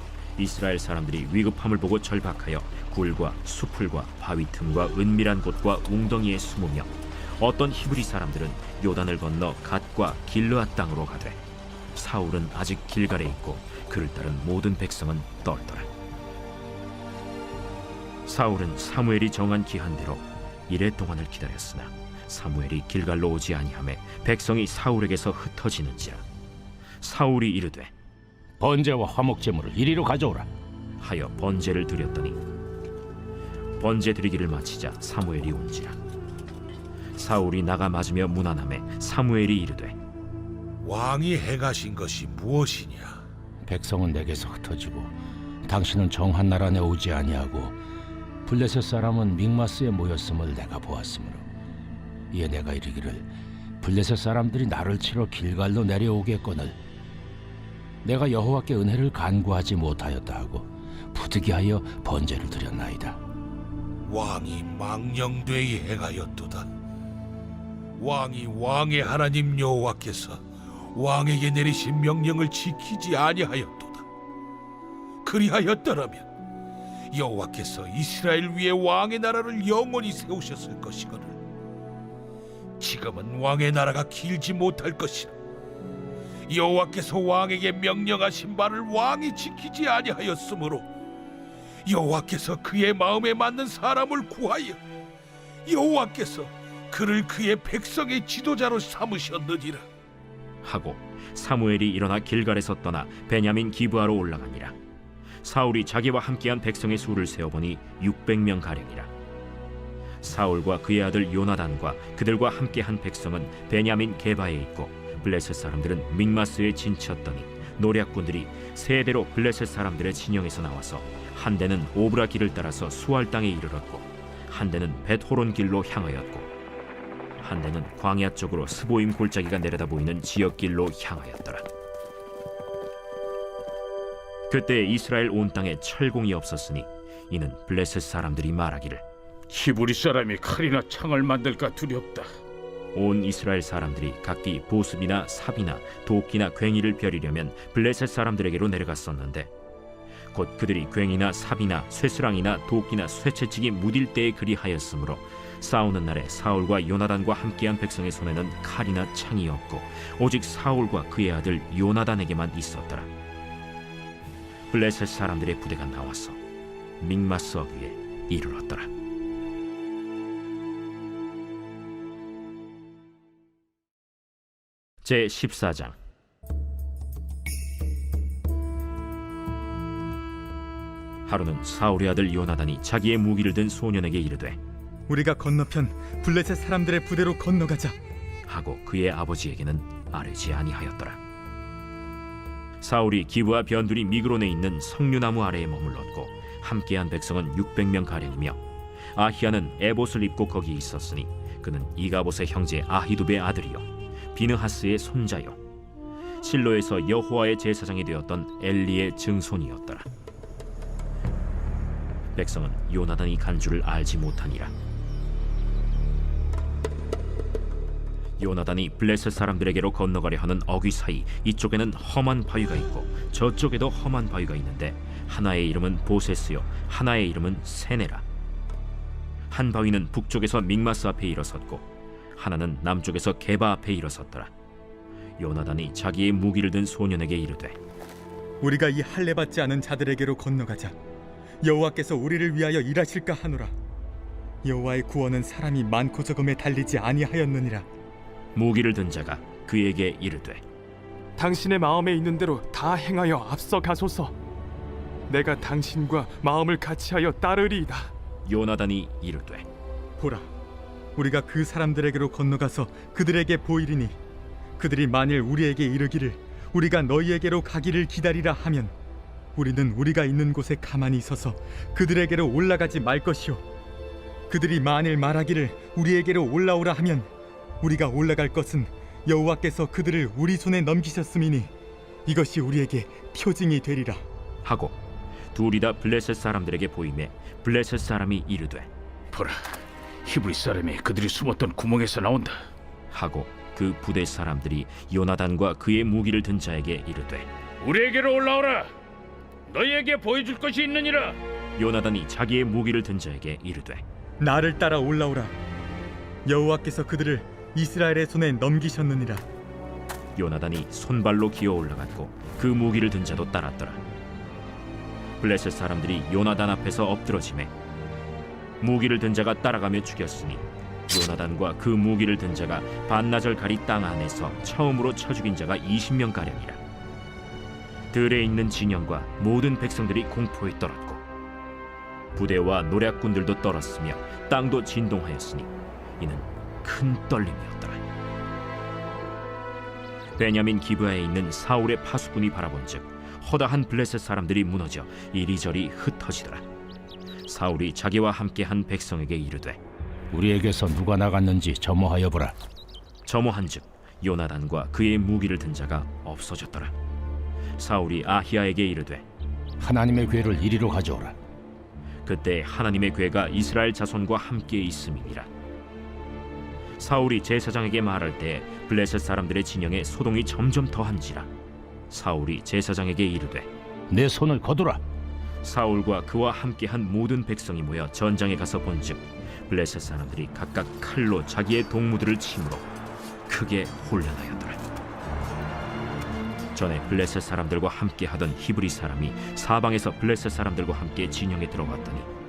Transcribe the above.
이스라엘 사람들이 위급함을 보고 절박하여 굴과 수풀과 바위 틈과 은밀한 곳과 웅덩이에 숨으며 어떤 히브리 사람들은 요단을 건너 갓과 길르앗 땅으로 가되 사울은 아직 길갈에 있고 그를 따른 모든 백성은 떨더라. 사울은 사무엘이 정한 기한대로 이래 동안을 기다렸으나 사무엘이 길갈로 오지 아니하매 백성이 사울에게서 흩어지는지라 사울이 이르되 번제와 화목 제물을 이리로 가져오라. 하여 번제를 드렸더니 번제 드리기를 마치자 사무엘이 온지라 사울이 나가 맞으며 무난함에 사무엘이 이르되 왕이 행하신 것이 무엇이냐? 백성은 내게서 흩어지고 당신은 정한 나라 내 오지 아니하고 블레셋 사람은 믹마스에 모였음을 내가 보았으므로 이에 내가 이르기를 블레셋 사람들이 나를 치러 길갈로 내려오겠거늘 내가 여호와께 은혜를 간구하지 못하였다 하고 부득이하여 번제를 드렸나이다. 왕이 망령되이 행하였도다. 왕이 왕의 하나님 여호와께서 왕에게 내리신 명령을 지키지 아니하였도다. 그리하였더라면 여호와께서 이스라엘 위에 왕의 나라를 영원히 세우셨을 것이거늘. 지금은 왕의 나라가 길지 못할 것이라. 여호와께서 왕에게 명령하신 바를 왕이 지키지 아니하였으므로 여호와께서 그의 마음에 맞는 사람을 구하여 여호와께서 그를 그의 백성의 지도자로 삼으셨느니라. 하고 사무엘이 일어나 길갈에서 떠나 베냐민 기브아로 올라가니라 사울이 자기와 함께한 백성의 수를 세어보니 600명 가량이라 사울과 그의 아들 요나단과 그들과 함께한 백성은 베냐민 게바에 있고 블레셋 사람들은 믹마스에 진쳤더니 노략군들이 세 대로 블레셋 사람들의 진영에서 나와서 한 대는 오브라 길을 따라서 수알 땅에 이르렀고 한 대는 벳호론 길로 향하였고 한 대는 광야 쪽으로 스보임 골짜기가 내려다 보이는 지역 길로 향하였더라. 그때 이스라엘 온 땅에 철공이 없었으니 이는 블레셋 사람들이 말하기를 히브리 사람이 칼이나 창을 만들까 두렵다. 온 이스라엘 사람들이 각기 보습이나 삽이나 도끼나 괭이를 벼리려면 블레셋 사람들에게로 내려갔었는데 곧 그들이 괭이나 삽이나 쇠스랑이나 도끼나 쇠채찍이 무딜 때에 그리하였으므로 싸우는 날에 사울과 요나단과 함께한 백성의 손에는 칼이나 창이 없고 오직 사울과 그의 아들 요나단에게만 있었더라. 블레셋 사람들의 부대가 나와서 믹마스 어귀에 이르렀더라. 제 14장 하루는 사울의 아들 요나단이 자기의 무기를 든 소년에게 이르되 우리가 건너편 블레셋 사람들의 부대로 건너가자. 하고 그의 아버지에게는 아뢰지 아니하였더라. 사울이 기브와 변두리 미그론에 있는 석류나무 아래에 머물렀고 함께한 백성은 600명 가량이며 아히야는 에봇을 입고 거기 있었으니 그는 이가봇의 형제 아히두베의 아들이요 비느하스의 손자요 실로에서 여호와의 제사장이 되었던 엘리의 증손이었더라. 백성은 요나단이 간 줄을 알지 못하니라. 요나단이 블레셋 사람들에게로 건너가려 하는 어귀 사이 이쪽에는 험한 바위가 있고 저쪽에도 험한 바위가 있는데 하나의 이름은 보세스요 하나의 이름은 세네라 한 바위는 북쪽에서 믹마스 앞에 일어섰고 하나는 남쪽에서 게바 앞에 일어섰더라 요나단이 자기의 무기를 든 소년에게 이르되 우리가 이 할례 받지 않은 자들에게로 건너가자. 여호와께서 우리를 위하여 일하실까 하노라. 여호와의 구원은 사람이 많고 적음에 달리지 아니하였느니라. 무기를 든 자가 그에게 이르되 당신의 마음에 있는 대로 다 행하여 앞서 가소서. 내가 당신과 마음을 같이하여 따르리이다. 요나단이 이르되 보라, 우리가 그 사람들에게로 건너가서 그들에게 보이리니 그들이 만일 우리에게 이르기를 우리가 너희에게로 가기를 기다리라 하면 우리는 우리가 있는 곳에 가만히 있어서 그들에게로 올라가지 말 것이요. 그들이 만일 말하기를 우리에게로 올라오라 하면 우리가 올라갈 것은 여호와께서 그들을 우리 손에 넘기셨음이니 이것이 우리에게 표징이 되리라. 하고 둘이 다 블레셋 사람들에게 보이매 블레셋 사람이 이르되 보라, 히브리 사람이 그들이 숨었던 구멍에서 나온다. 하고 그 부대 사람들이 요나단과 그의 무기를 든 자에게 이르되 우리에게로 올라오라. 너희에게 보여줄 것이 있느니라. 요나단이 자기의 무기를 든 자에게 이르되 나를 따라 올라오라 여호와께서 그들을 이스라엘의 손에 넘기셨느니라 요나단이 손발로 기어 올라갔고 그 무기를 든 자도 따랐더라 블레셋 사람들이 요나단 앞에서 엎드러짐에 무기를 든 자가 따라가며 죽였으니 요나단과 그 무기를 든 자가 반나절 가리 땅 안에서 처음으로 쳐 죽인 자가 20명 가량이라. 들에 있는 진영과 모든 백성들이 공포에 떨었고 부대와 노략군들도 떨었으며 땅도 진동하였으니 이는 큰 떨림이었더라. 베냐민 기브아에 있는 사울의 파수꾼이 바라본즉 허다한 블레셋 사람들이 무너져 이리저리 흩어지더라 사울이 자기와 함께한 백성에게 이르되 우리에게서 누가 나갔는지 점호하여 보라. 점호한즉 요나단과 그의 무기를 든 자가 없어졌더라 사울이 아히야에게 이르되 하나님의 괴를 이리로 가져오라. 그때 하나님의 괴가 이스라엘 자손과 함께 있음이니라. 사울이 제사장에게 말할 때 블레셋 사람들의 진영에 소동이 점점 더한지라. 사울이 제사장에게 이르되 내 손을 거두라. 사울과 그와 함께한 모든 백성이 모여 전장에 가서 본즉 블레셋 사람들이 각각 칼로 자기의 동무들을 치므로 크게 혼란하였더라. 전에 블레셋 사람들과 함께 하던 히브리 사람이 사방에서 블레셋 사람들과 함께 진영에 들어갔더니